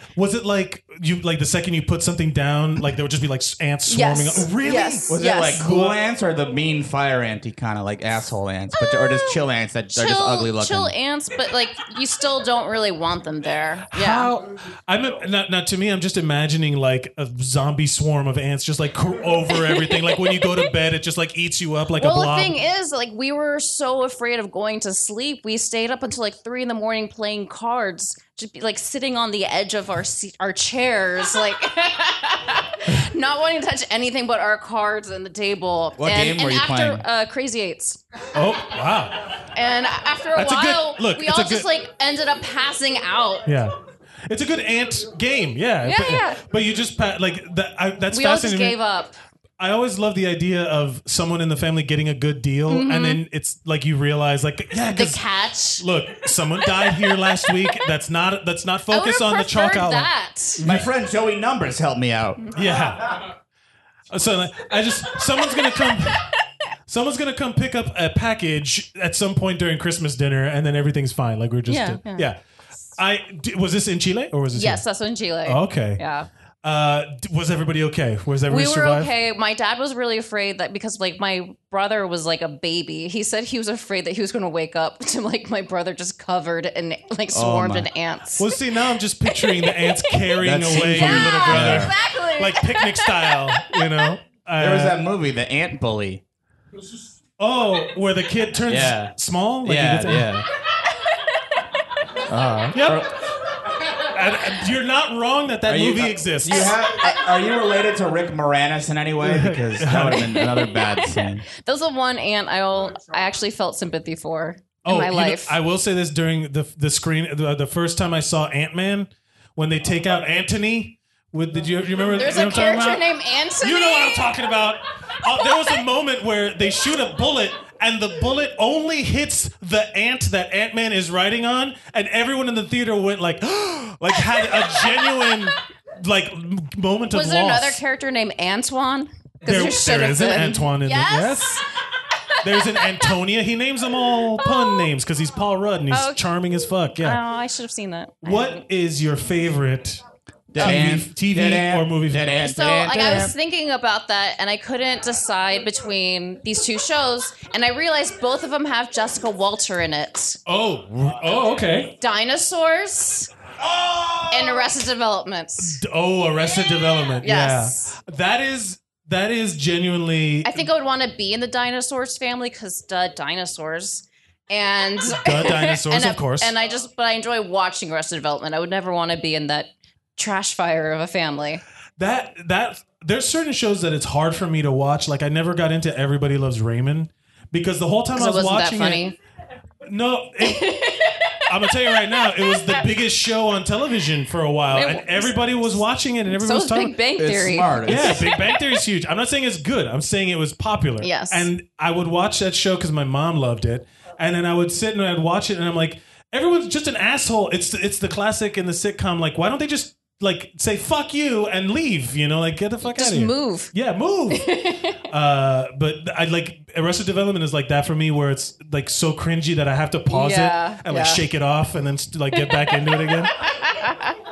Was it like you like the second you put something down, like there would just be like s- ants swarming? Yes. up? Really? Yes. Was Was it Yes. it like like cool cool Cool ants are the mean fire anty kind of like asshole ants, but or just chill ants that are just ugly looking. chill ants, but like you still don't really want them there. Yeah. How? I'm not, not to me. I'm just imagining like a zombie swarm of ants just like cr- over everything. like when you go to bed, it just like eats you up like well, a blob. the thing is, like, we were so afraid of going to sleep, we stayed up until like three in the morning playing cards, just be, like sitting on the edge of our seat, our chairs, like not wanting to touch anything but our cards and the table. What and, game and were you after, playing? Uh, Crazy Eights. oh wow! And after a That's a good- while, look, we all it's a just good- like ended up passing out. Yeah. It's a good ant game, yeah. Yeah, but, yeah. But you just pa- like that. I, that's we all fascinating. just gave up. I always love the idea of someone in the family getting a good deal, Mhm. and then it's like you realize, like, yeah, The 'cause catch. look, someone died here last week. That's not. That's not I focus would've on the chalk preferred outline. that. My friend Joey Numbers helped me out. Yeah. So like, I just someone's gonna come. Someone's gonna come pick up a package at some point during Christmas dinner, and then everything's fine. Like we we're just Yeah, yeah. yeah. I d- was this in Chile or was this? Yes, that's in Chile. Okay. Yeah. Here? Uh, d- was everybody okay? Was we everybody were survive? okay. My dad was really afraid that because like my brother was like a baby. He said he was afraid that he was going to wake up to like my brother just covered and like Oh, swarmed my. in ants. Well, see, now I'm just picturing the ants carrying That seems away your weird. little brother, Yeah, exactly. like picnic style. You know, there was Uh, that movie, The Ant Bully. Oh, where the kid turns Yeah. small. Like he yeah, gets- yeah. Uh, You're not wrong that that Are you- uh, movie exists. You have, are you related to Rick Moranis in any way? Because that would have been another bad scene. that was the one ant I all I actually felt sympathy for in my Oh, you know, life. I will say this during the the screen the, the first time I saw Ant Man when they take out Antony. With did you, you remember? There's you a know what I'm talking character about? named Anthony. You know what I'm talking about. Uh, there was a moment where they shoot a bullet, and the bullet only hits the ant that Ant Man is riding on, and everyone in the theater went like, like had a genuine like m- moment Was of there loss. another character named Antoine? 'Cause There- should there have is an been. Antoine in it. yes? Yes. There's an Antonia. He names them all pun names because he's Paul Rudd and he's Okay. charming as fuck. Yeah. Oh, I should have seen that. What is your favorite Dead TV, Ant, TV Dead Ant, or movie? Dead Ant, So like I was thinking about that and I couldn't decide between these two shows and I realized both of them have Jessica Walter in it. Oh, oh, okay. Dinosaurs and Arrested Development. Oh, Arrested Development. Yes. Yeah. That is that is genuinely I think I would want to be in the dinosaurs family cuz duh dinosaurs. And Duh, dinosaurs, and I- of course. And I just but I enjoy watching Arrested Development. I would never want to be in that trash fire of a family. that that there's certain shows that it's hard for me to watch. Like I never got into Everybody Loves Raymond because the whole time I 'Cause it was wasn't that watching funny. it. No, it- I'm gonna tell you right now, it was the biggest show on television for a while, It and was. everybody was watching it, and everyone So was is talking. Big Bang It's Theory. smart. Yeah, It's- Big Bang Theory is huge. I'm not saying it's good. I'm saying it was popular. Yes. and I would watch that show because my mom loved it, and then I would sit and I'd watch it, and I'm like, everyone's just an asshole. It's it's the classic in the sitcom. Like, why don't they just like say fuck you and leave? You know, like get the fuck Just out of here. move. Yeah, move. uh, but I like Arrested Development is like that for me, where it's like so cringy that I have to pause Yeah, it and like yeah. shake it off and then st- like get back into it again.